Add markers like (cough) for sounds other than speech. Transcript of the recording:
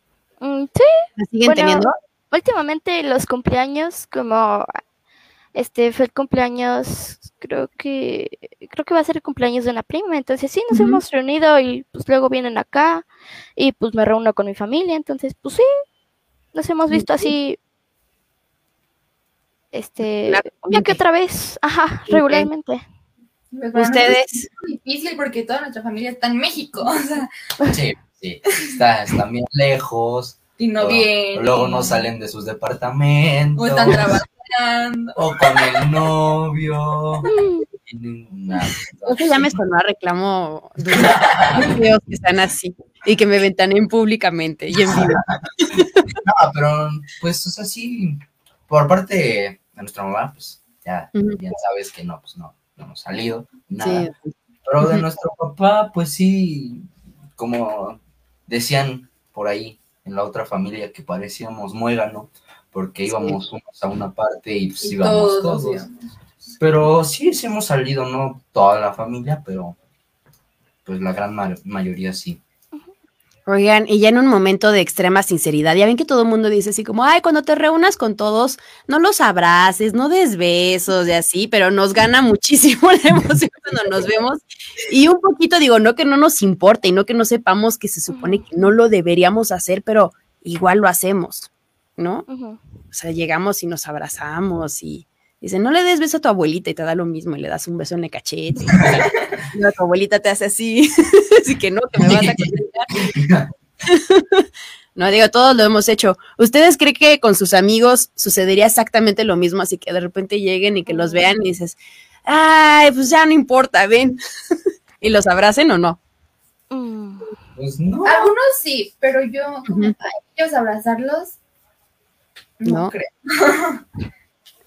Mm, sí, ¿las siguen Bueno, teniendo? últimamente los cumpleaños, como este fue el cumpleaños, creo que creo que va a ser el cumpleaños de una prima, entonces sí nos hemos reunido y pues luego vienen acá y pues me reúno con mi familia, entonces pues sí, nos hemos visto así este una que otra vez, ajá, regularmente. Pues, Ustedes, Es muy difícil porque toda nuestra familia está en México, (laughs) o sea, Sí, sí. Está, están bien lejos. y no bien. luego no salen de sus departamentos. O están trabajando. O con el novio. Eso ya me sonó a reclamo feos que están así y que me ventanen públicamente y en vivo. (laughs) No, pero pues, o sea, sí, por parte de nuestra mamá, pues ya, ya sabes que no, pues no, no hemos salido, nada. Sí. Pero de nuestro papá, pues sí, como decían por ahí en la otra familia que parecíamos muégano, porque Sí. íbamos unos a una parte y pues Y íbamos todos, todos. íbamos. Pero sí, sí hemos salido, no toda la familia, pero pues la gran ma- mayoría sí. Oigan, y ya en un momento de extrema sinceridad, ya ven que todo el mundo dice así como, ay, cuando te reúnas con todos, no los abraces, no des besos y así, pero nos gana muchísimo la emoción (laughs) cuando nos vemos. Y un poquito digo, no que no nos importe y no que no sepamos que se supone que no lo deberíamos hacer, pero igual lo hacemos, ¿no? O sea, llegamos y nos abrazamos y dicen, no le des beso a tu abuelita y te da lo mismo y le das un beso en el cachete. (laughs) y tu abuelita te hace así, (laughs) así que no, que me vas a (laughs) No, digo, todos lo hemos hecho. ¿Ustedes creen que con sus amigos sucedería exactamente lo mismo? Así que de repente lleguen y que los vean y dices, ay, pues ya no importa, ven. ¿Y los abracen o no? Mm. Pues no. Algunos sí, pero yo, como ellos abrazarlos, no, creo. (laughs)